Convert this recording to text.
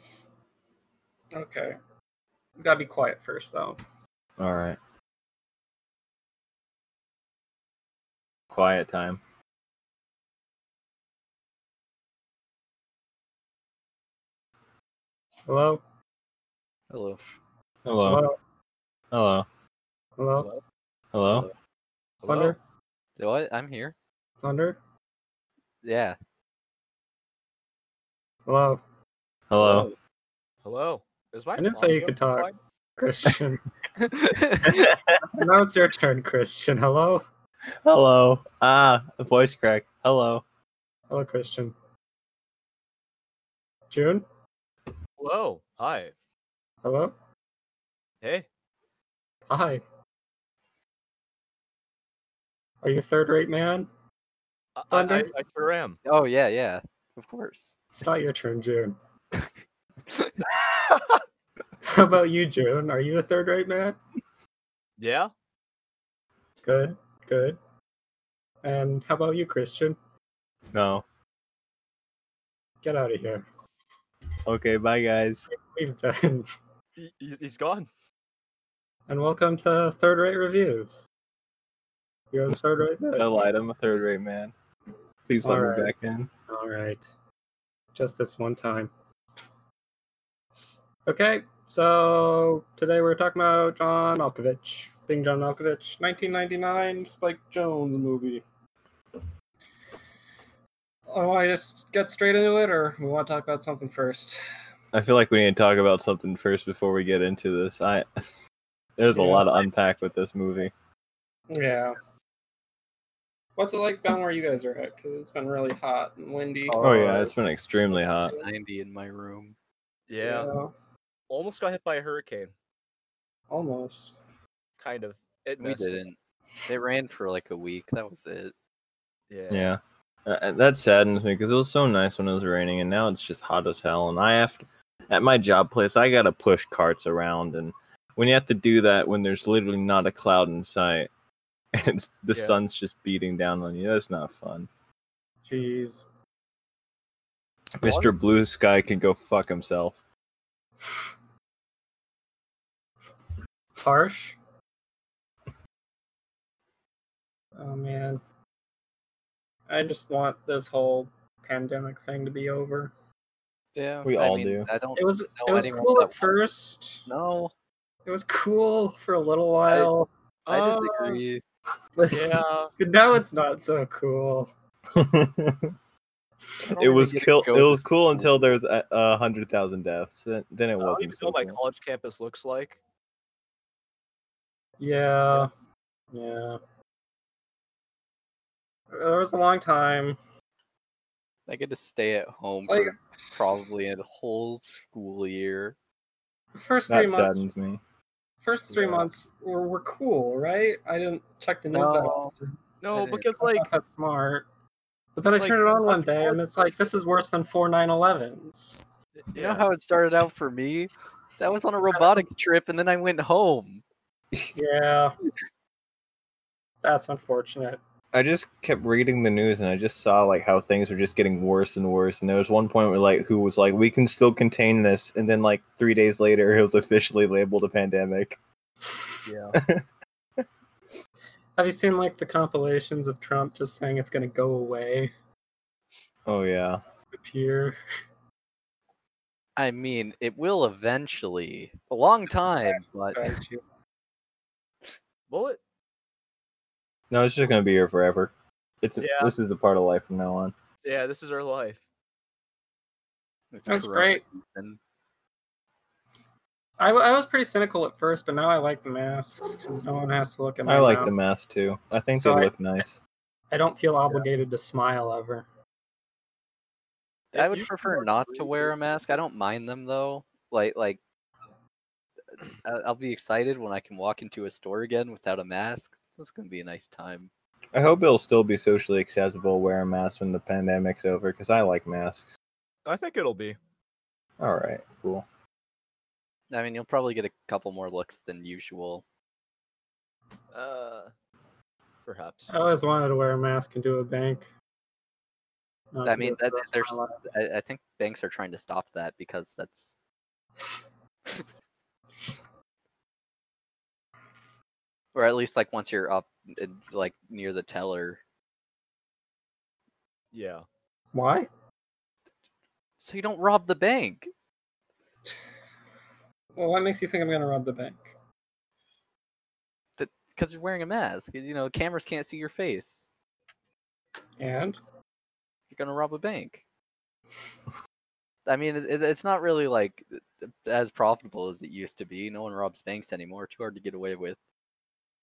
Okay. You gotta be quiet first, though. All right. Quiet time. Hello. Hello. Hello. Hello. Hello. Hello. Thunder. Hello? What? I'm here. Thunder. Yeah. Hello. Hello. Hello. Is my I didn't say you audio could talk. fine? Christian. now it's your turn, Christian. Hello. Hello. Ah, the voice crack. Hello. Hello, Christian. June. Hello. Hi. Hello. Hey. Hi. Are you a third-rate man? I, I, Thunder? I, I sure am. oh yeah, yeah. Of course. It's not your turn, June. How about you, June? Are you a third-rate man? yeah. Good. Good. And how about you, Christian? No. Get out of here. Okay. Bye, guys. We've done. He, he- he's gone. and welcome to Third Rate Reviews. You're the third rate I bit. lied. I'm a third rate man. Please let All me right. back in. All right, just this one time. Okay, so today we're talking about John Malkovich, Bing John Malkovich, 1999 Spike Jones movie. Oh, want to just get straight into it, or we want to talk about something first? I feel like we need to talk about something first before we get into this. I there's a Yeah. lot to unpack with this movie. Yeah. What's it like down where you guys are at? Because it's been really hot and windy. Oh yeah, Uh, it's been extremely hot. 90 in my room. Yeah. Almost got hit by a hurricane. almost. Kind of. It We messed with- didn't. It ran for like a week. That was it. Yeah. Yeah. Uh, uh, that saddens me because it was so nice when it was raining, and now it's just hot as hell. And I have to, at my job place, I gotta push carts around, and when you have to do that when there's literally not a cloud in sight, and it's, the Yeah. sun's just beating down on you, that's not fun. Jeez. Mister Blue Sky can go fuck himself. Harsh. Oh man. I just want this whole pandemic thing to be over. Yeah. We I all mean, do. I don't It was know it was anyone cool that at first. No, It was cool for a little while. I Uh, disagree. yeah. now it's not so cool. it don't really was get to kill. go It to was cool school. until there's a, a hundred thousand deaths. Then, then it I don't wasn't. even So know what my cool. college campus looks like. Yeah. Yeah. There was a long time. I get to stay at home Like- for probably a whole school year. The first three That months saddens me. first three Yeah. months were, were cool, right? I didn't check the news that No. often. No, That is- because I like thought that's smart. But then I Like, turned it on one fucking day and it's like this is worse than four 911s. You know how it started out for me? That was on a robotics trip, and then I went home. Yeah. That's unfortunate. I just kept reading the news and I just saw like how things were just getting worse and worse. And there was one point where like who was like, "We can still contain this," and then like three days later, it was officially labeled a pandemic. yeah. Have you seen like the compilations of Trump just saying it's gonna go away, Oh yeah, disappear? I mean, it will eventually. A long time, but Well, it, no, it's just gonna be here forever. It's Yeah. this is a part of life from now on. yeah, this is our life. it's That's corona great. season. I, w- I was pretty cynical at first, but now I like the masks because no one has to look at my I like mouth. the mask too. I think So they I- look nice. I don't feel obligated to smile ever. I If would you prefer wore not to green wear a boots- mask. I don't mind them though. Like like I- I'll be excited when I can walk into a store again without a mask. This is gonna be a nice time. I hope it'll still be socially acceptable to wear a mask when the pandemic's over because I like masks. I think it'll be. All right, cool. I mean, you'll probably get a couple more looks than usual. Uh, perhaps. I always wanted to wear a mask and do a bank. Not I good mean, for the that, rest of there's, my life. I, I think banks are trying to stop that because that's or at least like once you're up uh, like near the teller Yeah. Why? so you don't rob the bank Well, what makes you think I'm gonna rob the bank? because you're wearing a mask you know cameras can't see your face And you're gonna rob a bank i mean it, it- it's not really like uh, as profitable as it used to be no one robs banks anymore too hard to get away with